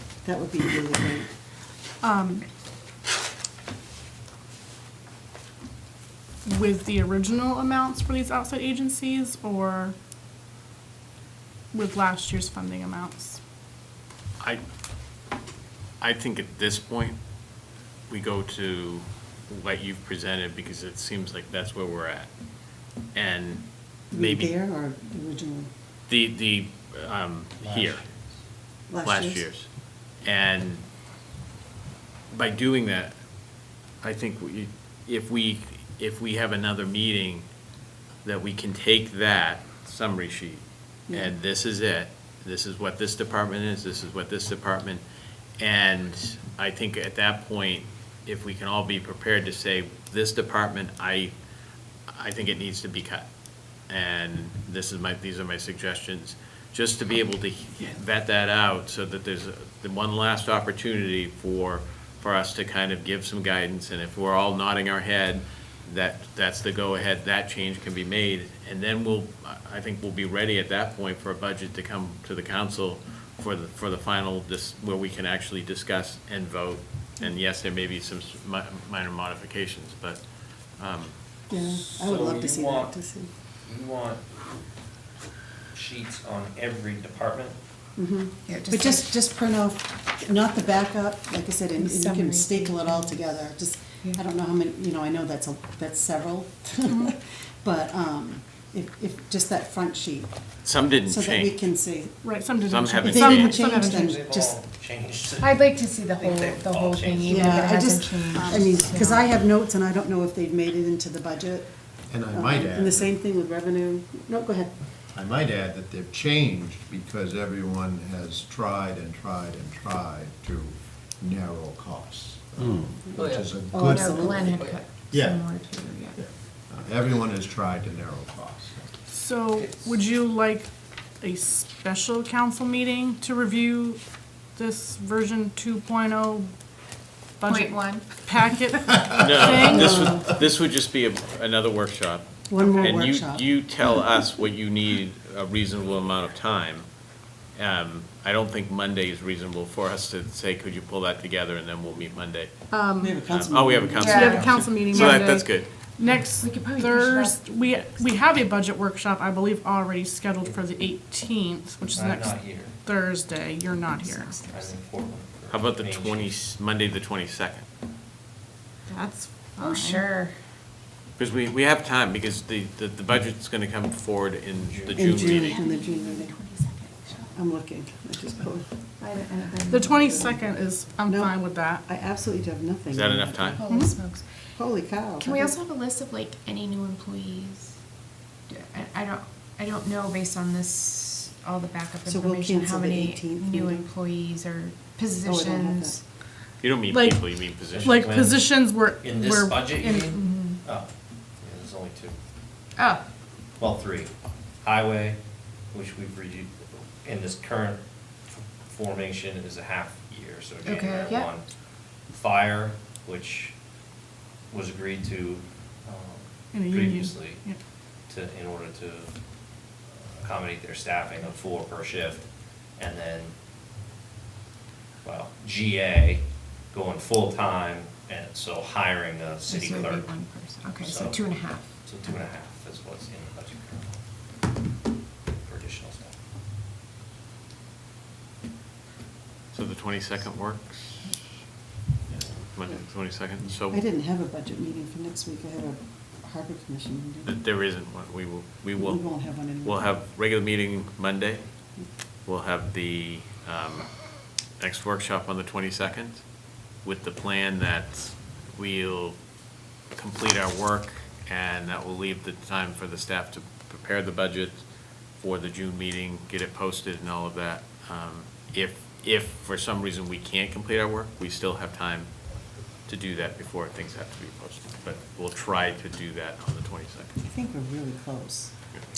That would be really great. um, With the original amounts for these outside agencies or with last year's funding amounts? I, I think at this point, we go to what you've presented, because it seems like that's where we're at. And maybe There or original? the, the, um, here, last year's. And by doing that, I think we, if we, if we have another meeting, that we can take that summary sheet, and this is it, this is what this department is, this is what this department, and I think at that point, if we can all be prepared to say, this department, I, I think it needs to be cut, and this is my, these are my suggestions, just to be able to vet that out, so that there's a- the one last opportunity for, for us to kind of give some guidance, and if we're all nodding our head, that, that's the go-ahead, that change can be made, and then we'll, I I think we'll be ready at that point for a budget to come to the council for the, for the final, dis where we can actually discuss and vote, and yes, there may be some s- mi- minor modifications, but, um, Yeah, I would So love you to see that, want- to see. You want sheets on every department? Yeah, But just, just print off, not the backup, like I said, and The and you can summary. staple it all together, just, I Yeah. don't know how many, you know, I know that's a, that's several. Mm-hmm. But, um, if, if, just that front sheet, some didn't so that we change. can see. Right, some didn't. Some change. haven't changed. Some haven't They didn't changed. They've just- all changed. I'd like to see the think whole, they've the all whole thing, changed. even if it Yeah, I hasn't just, changed. uh, I mean, because you know. I have notes and I don't know if they've made it into the budget. And I Um, might And the add, same thing with revenue, no, go ahead, I might add that they've changed because everyone has tried and tried and tried to narrow costs, um, Oh, which yeah. is a Oh, good No, absolutely. Glenn had Oh, yeah. cut Yeah. similar to, yeah. Yeah. Uh, Everyone has tried to narrow costs. So would you like a special council meeting to review this version 2.0 budget Point one. packet? No, this would, this would just be a- another workshop. one more And you, workshop. you tell us what you need a reasonable amount of time. Um, I don't think Monday is reasonable for us to say, could you pull that together and then we'll meet Monday. We have a Um, council Oh, we have a meeting. council. Yeah. We have a meeting. council meeting So that, Monday. that's good. Next We could probably push it Thursday, we, we have a budget workshop, I believe, already scheduled for the eighteenth, which is I'm next not here. Thursday. You're not here. I'm in Portland. for How about the Main Street. twenty, Monday, the twenty-second? That's fine. Oh, sure. Because we, we have time, because the, the, the budget's gonna come forward in the In June June, meeting. in the June meeting, I'm looking, I just, pulled- The twenty-second is, I'm No. fine with that. I absolutely have nothing. Is that enough time? Holy smokes. Holy cow. Mm-hmm. Oh, Can we I also have a list of like any new employees? Do- I, I don't, I don't know based on this, all the backup So we'll information, cancel how the many 18th new meeting. employees or don't have that. positions. You don't mean Like- people, you mean positions. Like When- positions were. In this were budget, you in- mean? Oh, yeah, there's only two. Oh, Well, three. Highway, which we've reviewed, in this current formation is a half year, so Okay, January yeah. one. Fire, which was agreed to um, in a union. previously Yeah. to, in order to accommodate their staffing of four per shift. And then, well, GA going full-time, and so hiring a so city it'd be clerk. one person. Okay, so So- two and a half. So two and a half is what's in the budget currently for additional staff. So the twenty-second works? Monday, the twenty-second, so. I didn't have a budget meeting for next week, I have a harbor commission Th- meeting. There isn't one. We will, we will. We won't have one anymore. We'll have regular meeting Monday. Mm. We'll have the um, next workshop on the 22nd with the plan that we'll complete our work and that will leave the time for the staff to prepare the budget for the June meeting, get it posted and all of that. Um, If, if for some reason we can't complete our work, we still have time to do that before things have to be posted. But we'll try to do that on the 22nd. I think we're really close.